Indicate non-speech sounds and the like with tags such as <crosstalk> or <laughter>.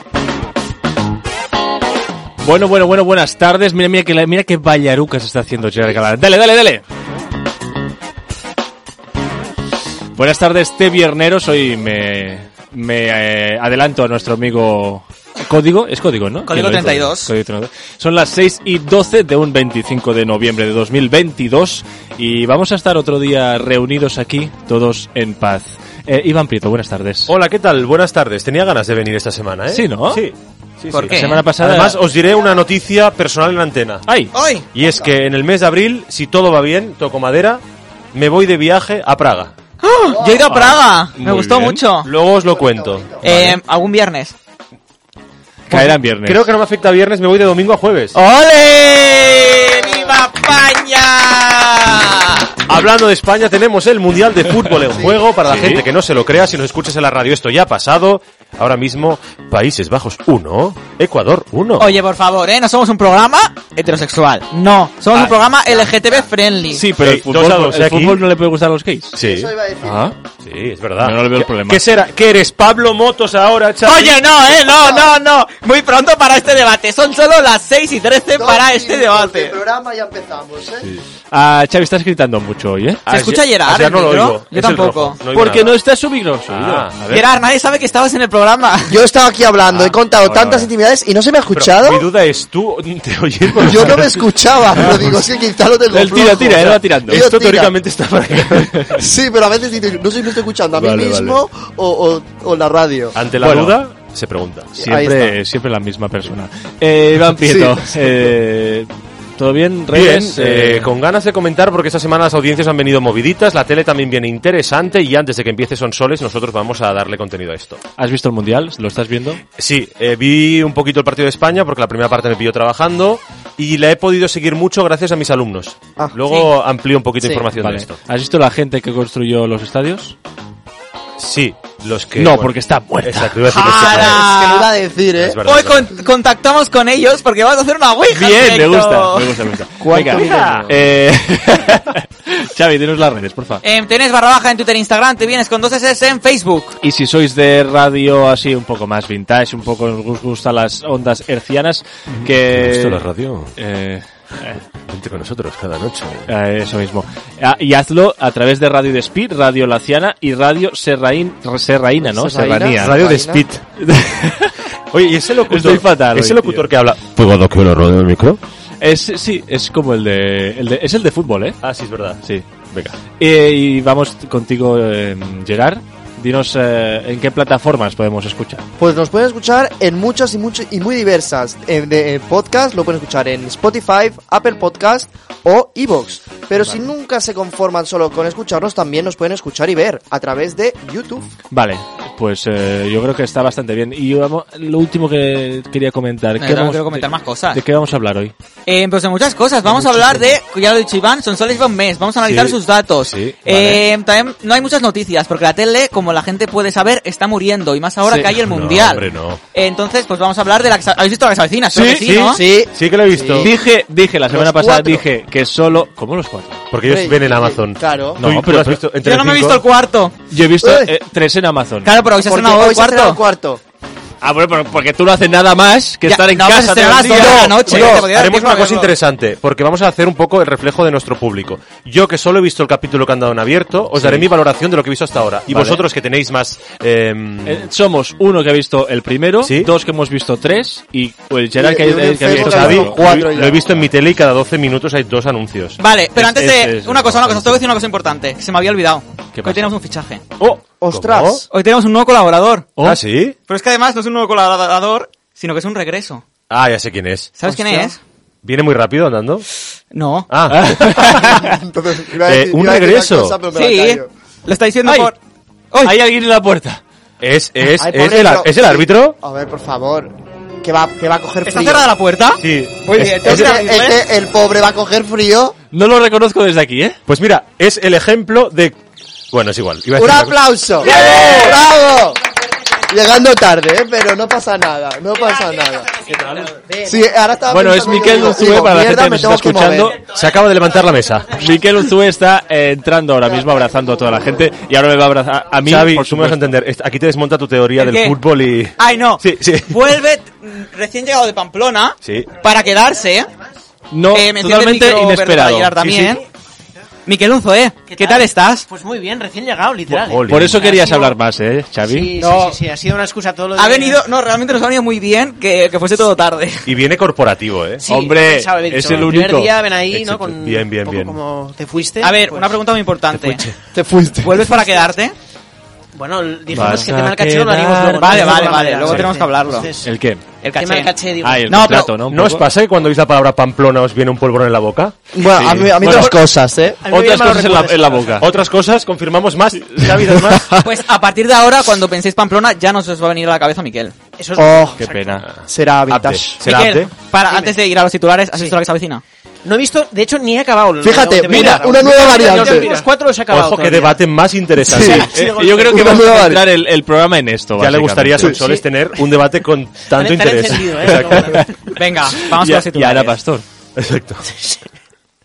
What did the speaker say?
Bueno, bueno, bueno, buenas tardes. Mira, mira que la- mira qué ballaruca se está haciendo Gerard Galán. Dale, dale, dale. Buenas tardes, este vierneros. Hoy me, me eh, adelanto a nuestro amigo Código. Es Código, ¿no? Código ¿Quién lo dijo? 32. Código 32. Son las 6 y 12 de un 25 de noviembre de 2022 y vamos a estar otro día reunidos aquí, todos en paz. Eh, Iván Prieto, buenas tardes. Hola, ¿qué tal? Buenas tardes. Tenía ganas de venir esta semana, ¿eh? Sí, ¿no? Sí. sí, ¿Por sí. qué? La semana pasada... Ah, Además, os diré una noticia personal en antena. ¡Ay! ¡Hoy! Y es que en el mes de abril, si todo va bien, toco madera, me voy de viaje a Praga. Yo he ido a Praga. Me Muy gustó bien. mucho. Luego os lo cuento. Eh, algún viernes. Caerá en viernes. Creo que no me afecta a viernes, me voy de domingo a jueves. Oh. ¡Ole! ¡Viva España! Hablando de España, tenemos el Mundial de Fútbol en juego. Para la Sí. gente que no se lo crea, si nos escuchas en la radio, esto ya ha pasado. Ahora mismo, Países Bajos 1, Ecuador 1. Oh. Oye, por favor, ¿eh? No somos un programa heterosexual. No, somos Ah, un programa LGTB friendly. Sí, pero Ey, el, fútbol, dos a dos, el ¿eh, aquí? fútbol no le puede gustar a los gays. Sí, Eso iba a decir. Ah. sí, es verdad. Yo no le veo el ¿Qué- problema. ¿Qué será? ¿Qué eres, Pablo Motos ahora, chaval? Oye, no, eh, no, no, no. Muy pronto para este debate. Son solo las 6 y 13 Dos para este minutos de debate. programa ya empezamos, ¿eh? Ah, Xavi, estás gritando mucho hoy, ¿eh? Ah, ¿Se escucha Gerard, Gerard no el lo micro? oigo. Yo Es el tampoco. rojo. No oigo Porque nada. no está subido. subido. Ah, a ver. Gerard, nadie sabe que estabas en el programa. Yo estaba aquí hablando, Ah, he contado ahora, tantas ahora. intimidades y no se me ha Pero escuchado. Mi duda es tú te oyes por- Yo no me escuchaba, pero digo, es que quizá lo tengo Él tira, flojo. tira, él va tirando. Yo Esto tira. teóricamente está para <laughs> Sí, pero a veces digo, no sé si me estoy escuchando a mí Vale, Ah, mismo o, o- o la radio. Ante la Bueno. duda se pregunta. Siempre, siempre la misma persona. Eh, Iván Prieto, Sí. eh, ¿todo bien, Bien, Reyes? eh, Eh, con ganas de comentar porque esta semana las audiencias han venido moviditas, la tele también viene interesante y antes de que empiece Son Soles nosotros vamos a darle contenido a esto. ¿Has visto el Mundial? ¿Lo estás viendo? Sí, eh, vi un poquito el partido de España porque la primera parte me pilló trabajando y la he podido seguir mucho gracias a mis alumnos. Ah, Luego amplío un poquito Sí. información Vale. de esto. ¿Has visto la gente que construyó los estadios? Sí, los que... no, bueno, porque está muerta. Exacto, iba a decir ¡Jara! Es que lo iba a decir, ¿eh? Es verdad. Hoy con- contactamos con ellos porque vamos a hacer una <laughs> Ouija. Bien, en me gusta, directo. me gusta, me gusta. Venga, ¿Cuánto dinero? eh, <laughs> Xavi, dinos las redes, por favor. Em, tenés barra baja en Twitter e Instagram, te vienes con dos S en Facebook. Y si sois de radio así un poco más vintage, un poco os gustan las ondas hercianas, que... Esto es la radio. Eh, Vente con nosotros cada noche. eh, eso mismo. Ah, y hazlo a través de Radio Despid, Radio Laciana y Radio Serraín, Serraína, ¿no? Serraína. Serranía. Radio de Vaina. Speed. Oye, y ese locutor. Estoy fatal Ese hoy, locutor tío. que habla. ¿Puedo que lo rodeo el micro? <laughs> Es, sí, es como el de, el de- Es el de fútbol, ¿eh? Ah, sí, es verdad. Sí. Venga. Eh, y vamos contigo, eh, Gerard. Dinos eh, en qué plataformas podemos escuchar. Pues nos pueden escuchar en muchas y, mucho- y muy diversas. En, de- en podcast lo pueden escuchar en Spotify, Apple Podcast o Evox. Pero si nunca se conforman solo con escucharnos, también nos pueden escuchar y ver a través de YouTube. Vale, pues eh, yo creo que está bastante bien. Y yo, vamos, lo último que quería comentar. No, ¿qué yo vamos- quiero comentar de- más cosas. ¿De qué vamos a hablar hoy? Eh, pues de muchas cosas. Vamos a hablar de, ya lo he dicho Iván, son soles un mes. Vamos a analizar Sí, sus datos. sí, Eh, También no hay muchas noticias, porque la tele, como la gente puede saber, está muriendo. Y más ahora Sí. que hay el No, mundial. hombre, no. Entonces, pues vamos a hablar de la que sa- ¿Habéis visto la que se avecina? Creo que sí, ¿no? Sí. Sí que lo he visto. Dije, dije la semana pasada, cuatro. dije que solo... ¿Cómo los cuatro? Porque ellos Hombre, ven en sí, Amazon. claro. No, No, pero, pero- has visto en eh, Yo no me he visto el Telecinco? cuarto. Yo he visto ¡Eh! eh, tres en Amazon. Claro, pero hoy se ha Porque estrenado hoy el se ha estrenado cuarto. el cuarto. Ah, bueno, pero porque tú no haces nada más que Ya, estar en no, casa pues, será todo el las día. dos de la No, noche. no. Te podría dar Haremos tiempo una a cosa verlo. interesante, porque vamos a hacer un poco el reflejo de nuestro público. Yo, que solo he visto el capítulo que han dado en abierto, os daré mi valoración de lo que he visto hasta ahora. Y Vale. vosotros que tenéis más... em, Eh, somos uno que ha visto el primero, ¿Sí? dos que hemos visto tres y el Gerard Y- que, y un eh, que ha enfermo visto esto, que cuatro. ha Xavi, visto cuatro lo ya. he visto en mi tele y cada 12 minutos hay dos anuncios. Vale, pero Es- antes es- de... es- una cosa, una cosa. Os tengo que decir una cosa importante, que se me había olvidado. ¿Qué pasa? Hoy tenemos un fichaje. ¡Oh! Ostras. ¿cómo? Hoy tenemos un nuevo colaborador. Oh. ¿Ah, sí? Pero es que además no es un nuevo colaborador, sino que es un regreso. Ah, ya sé quién es. ¿Sabes quién Hostia. es? ¿Viene muy rápido andando? No. Ah, <laughs> Entonces, iba a Eh, decir- un iba a decir una regreso. cosa, pero me la Sí, callo. lo está diciendo ¡Ay! por... Hay alguien en la puerta. <laughs> ¿es, es, Ay, es, pobre, el, ar- pero- ¿es el árbitro? A ver, por favor. Que va, que va a coger ¿Está frío. cerrada la puerta? Sí. Muy Es- bien, es- tengo que Es que- abrirlo, es ¿eh? que el pobre va a coger frío. No lo reconozco desde aquí, ¿eh? pues mira, es el ejemplo de... Bueno, es igual. iba a ¡Un decir una cosa- aplauso! ¡Bravo! Llegando tarde, ¿eh? pero no pasa nada, no pasa nada. Sí, ahora estaba Bueno, es pensando yo, Miquel digo, Unzué digo, para la gente mierda, que me nos tengo está mover. escuchando. Se acaba de levantar la mesa. Miquel Unzué está eh, entrando ahora mismo abrazando a toda la gente y ahora me va a abrazar a mí. Xavi, por tú me vas supuesto. a entender. Est- Aquí te desmonta tu teoría ¿El del qué? fútbol y... Ay, no. Sí, sí. Vuelve mm, recién llegado de Pamplona Sí. para quedarse. No, Eh, me enciende el totalmente micro, inesperado. Bernardo Aguilar Sí, sí. también. Miquel Unzo, ¿eh? ¿Qué, tal estás? Pues muy bien, recién llegado, literal. ¿eh? Jolín. Por eso O sea, ha querías sido- hablar más, ¿eh, Xavi? Sí, sí, No. sí, sí, ha sido una excusa todo lo de- Ha venido, no, realmente nos ha venido muy bien que, que fuese todo tarde. Y viene corporativo, ¿eh? Sí, Hombre, pensaba, había es dicho, el único. primer día ven ahí, Exacto. ¿no? Con Bien, bien, un poco bien. Como te fuiste. A ver, pues, una pregunta muy importante. Te fuiste. ¿Vuelves para quedarte? Bueno, Vas dijimos que a tema del caché lo haríamos luego. ¿no? Vale, En otro vale, programa, vale, ya, luego sí. tenemos que hablarlo. Entonces, ¿El qué? El tema caché. del caché, digo. Ah, el No, contrato, pero- ¿no? Un ¿No os poco. pasa que cuando oís la palabra Pamplona os viene un polvorón en la boca? Bueno, a mí, a mí Bueno, otras cosas, ¿eh? A mí me Otras vienen cosas en la, malos en la recuerdos. boca. Otras cosas, confirmamos más. Xavi, además. Pues a partir de ahora, cuando penséis Pamplona, ya no se os va a venir a la cabeza Miquel. Eso es- Oh, Qué pena. será Apte. vintage. ¿Será Miquel, apte? para, antes de ir a los titulares, ¿has visto la que se avecina? No he visto, de hecho, ni he acabado. lo- Fíjate, lo- mira, lo- una nueva Los variante. últimos cuatro los he acabado. Ojo, qué todavía. debate más interesante. Sí. Eh, Eh, yo creo que Una vamos a nueva centrar el, el programa en esto. Ya le gustaría a básicamente. Sonsoles tener un debate con tanto Tan- tan interés. <laughs> encendido, ¿eh? Exacto. Venga, vamos Y a a- los y a titulares. Ana Pastor. Exacto.